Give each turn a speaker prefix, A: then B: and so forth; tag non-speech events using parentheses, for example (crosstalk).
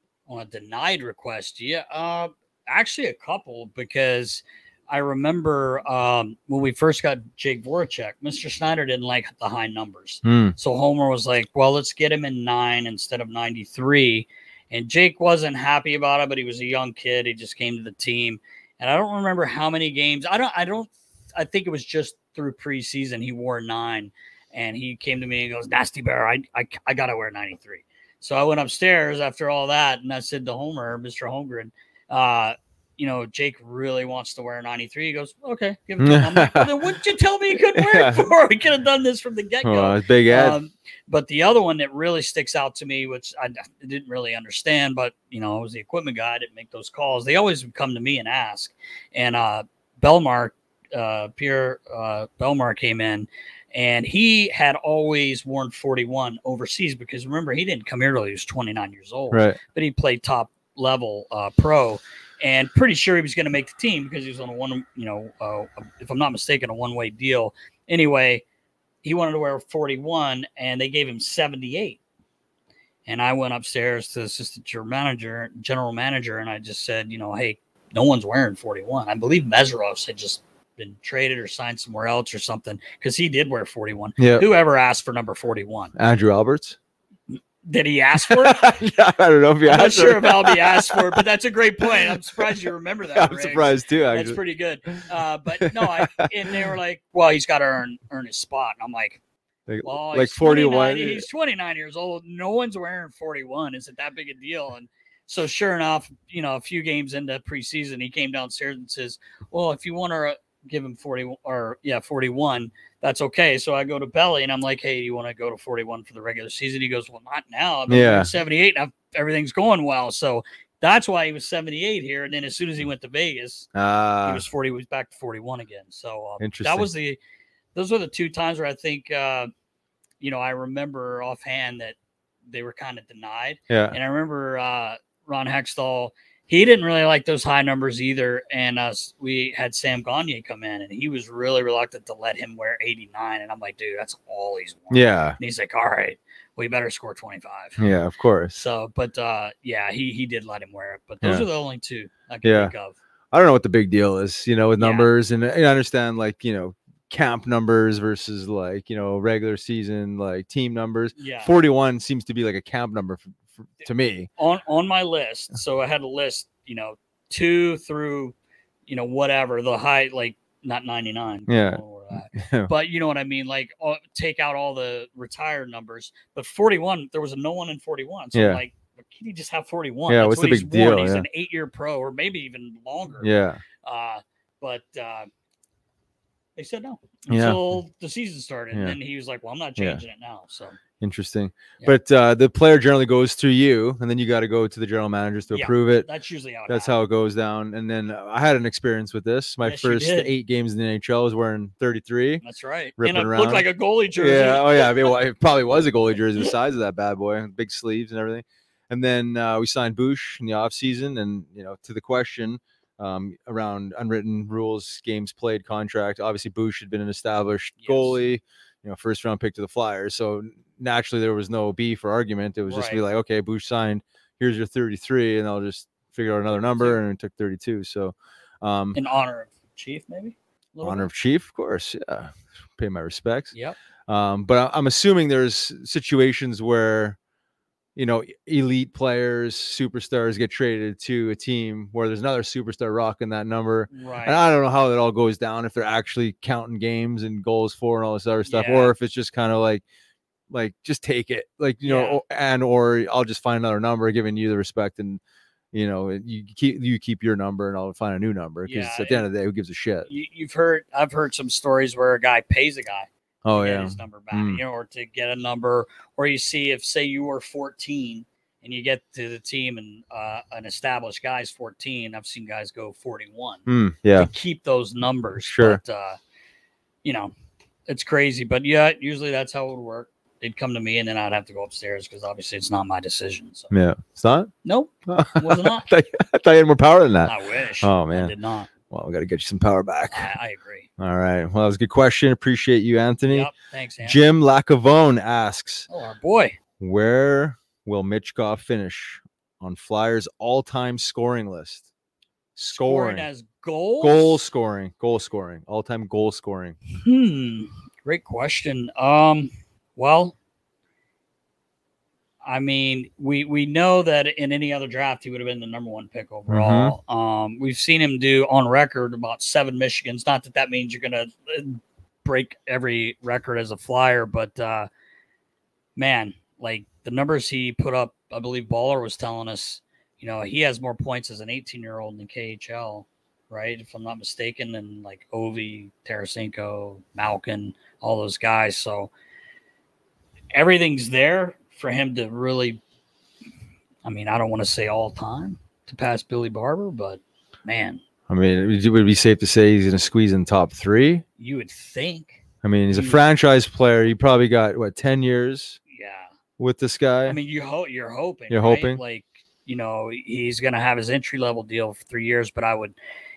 A: on a denied request. Yeah, uh, actually a couple because I remember um, when we first got Jake Voracek, Mr. Snyder didn't like the high numbers,
B: Hmm.
A: so Homer was like, "Well, let's get him in nine instead of ninety-three. And Jake wasn't happy about it, but he was a young kid. He just came to the team, and I don't remember how many games. I don't. I don't. I think it was just through preseason he wore nine, and he came to me and goes, "Nasty Bear, I I, I gotta wear ninety-three. So I went upstairs after all that, and I said to Homer, Mr. Holmgren, uh, you know, Jake really wants to wear 93. He goes, okay,
B: (laughs)
A: give it to him. I'm like, well, then wouldn't you tell me he couldn't wear it
B: Yeah.
A: for? (laughs) We could have done this from the get go.
B: Oh, it's Big Ed.
A: Um, but the other one that really sticks out to me, which I d- didn't really understand, but you know, I was the equipment guy. I didn't make those calls. They always would come to me and ask. And uh, Belmar, uh, Pierre uh, Belmar came in, and he had always worn 41 overseas because remember he didn't come here till he was 29 years old
B: right.
A: but he played top level uh, pro and pretty sure he was going to make the team because he was on a one you know uh, if i'm not mistaken a one way deal anyway he wanted to wear 41 and they gave him 78 and i went upstairs to the assistant general manager general manager and i just said you know hey no one's wearing 41 i believe Meseros had just been traded or signed somewhere else or something because he did wear 41
B: Yeah.
A: whoever asked for number 41
B: Andrew Alberts.
A: did he ask for it
B: yeah, (laughs) I don't know if you
A: (laughs) I'm not
B: asked him.
A: sure if Albie asked for it,
B: (laughs)
A: but that's a great point. I'm surprised you remember that.
B: I'm
A: Riggs.
B: surprised too.
A: That's
B: Actually,
A: pretty good. Uh, but no, I, and they were like, "Well, he's got to earn earn his spot." And I'm like,
B: like,
A: "Well,
B: like
A: he's
B: 41.
A: 29 He's 29 years old. No one's wearing 41. Is it that big a deal?" And so, sure enough, you know, a few games into preseason, he came downstairs and says, "Well, if you want to give him 40 or yeah, 41." That's okay. So I go to Belly and I'm like, hey, you want to go to 41 for the regular season? He goes, well, not now. I'm
B: Yeah.
A: 78 and I've, everything's going well. So that's why he was 78 here. And then as soon as he went to Vegas, he
B: Mm. Ah,
A: was 40. He was back to 41 again. So uh,
B: Interesting.
A: that was the. Those were the two times where I think, uh, you know, I remember offhand that they were kind of denied.
B: yeah.
A: And I remember uh, Ron Hextall, he didn't really like those high numbers either. And uh, s- we had Sam Gagne come in, and he was really reluctant to let him wear 89. And I'm like, dude, that's all he's worn.
B: Yeah.
A: And he's like, all right, we better score 25.
B: Yeah, of course.
A: So, but uh, yeah, he he did let him wear it. But those
B: Yeah.
A: are the only two I can
B: Yeah.
A: think of.
B: I don't know what the big deal is, you know, with
A: Yeah.
B: numbers, and, and I understand like you know camp numbers versus like you know regular season like team numbers.
A: Yeah.
B: Forty-one seems to be like a camp number f f- to me.
A: on on my list so i had a list you know two through you know whatever the high like not 99
B: (laughs) Yeah.
A: or that. but you know what I mean? Like uh, take out all the retired numbers, but 41, there was a no one in 41. So
B: Yeah.
A: like, but can you just have 41?
B: Yeah,
A: That's
B: what's the
A: what he's
B: big
A: won.
B: deal?
A: He's
B: Yeah.
A: an eight year pro or maybe even longer.
B: Yeah.
A: Uh, but uh, they said no
B: Yeah.
A: until the season started.
B: Yeah.
A: And then he was like, well, I'm not
B: Yeah.
A: changing it now. So
B: Interesting.
A: Yeah.
B: But uh, the player generally goes through you, and then you got to go to the general managers to
A: Yeah,
B: approve it.
A: that's usually how it
B: That's how it goes down. And then uh, I had an experience with this. My
A: Yes, you
B: first
A: did.
B: eight games in the NHL I was wearing 33.
A: that's right.
B: Ripping
A: and it
B: around.
A: looked like a goalie jersey.
B: Yeah. Oh, yeah. I mean, well, it probably was a goalie
A: (laughs)
B: jersey, the size of that bad boy, big sleeves and everything. And then uh, we signed Bush in the offseason. And, you know, to the question um, around unwritten rules, games played, contract, obviously, Bush had been an established goalie, you know, first round pick to the Flyers. So naturally, there was no beef or argument. It was just be
A: Right.
B: like, okay, Bush signed. Here's your 33, and I'll just figure out another number. And it took 32. So, um,
A: In honor of Chief, maybe? a little
B: honor
A: bit?
B: of chief, of course. Yeah, pay my respects.
A: Yep.
B: Um, but I- I'm assuming there's situations where, you know, e- elite players, superstars get traded to a team where there's another superstar rocking that number.
A: Right.
B: And I don't know how that all goes down if they're actually counting games and goals for and all this other stuff,
A: Yeah.
B: or if it's just kind of like, like just take it, like you know,
A: Yeah.
B: o- and or I'll just find another number, giving you the respect and. You know, you keep you keep your number, and I'll find a new number because
A: Yeah,
B: at the end of the day, who gives a shit?
A: you, you've heard I've heard some stories where a guy pays a guy
B: Oh
A: to get
B: yeah,
A: his number back,
B: Mm.
A: you know, or to get a number, or you see if say you were 14 and you get to the team and uh, an established guy's 14. I've seen guys go 41
B: Mm, yeah.
A: to keep those numbers.
B: Sure.
A: But, uh, you know, it's crazy, but yeah, usually that's how it would work. They'd come to me and then I'd have to go upstairs because obviously it's not my decision. So
B: Yeah. It's not? (laughs)
A: nope, was
B: I,
A: not.
B: thought, I thought you had more power than that.
A: I wish.
B: Oh,
A: I
B: man.
A: did not.
B: Well, we got to get you some power back.
A: I, I agree.
B: All right. Well, that was a good question. Appreciate you, Anthony.
A: Yep. Thanks, Anthony.
B: Jim Lacavone asks,
A: Oh, our boy.
B: where will Mitchkoff finish on Flyers all-time scoring list?
A: Scoring
B: Scoring.
A: as goals.
B: Goal scoring. Goal scoring. All-time goal scoring.
A: Hmm. Great question. Um. Well, I mean, we we know that in any other draft he would have been the number one pick overall. Um. We've seen him do on record about seven Michigans. Not that that means you're gonna uh, break every record as a flyer, but uh, man, like the numbers he put up, I believe Baller was telling us. You know, he has more points as an 18 year old in the KHL right? If I'm not mistaken, and like Ovi, Tarasenko, Malkin, all those guys. So everything's there for him to really. I mean, I don't want to say all time to pass Billy Barber, but man,
B: I mean, would it would be safe to say he's going to squeeze in top three.
A: you would think,
B: I mean, he's a
A: Mm.
B: franchise player. He probably got, what, 10 years
A: yeah.
B: with this guy?
A: I mean, you hope you're hoping.
B: You're
A: right?
B: hoping.
A: like you know he's going to have his entry level deal for three years, but I would,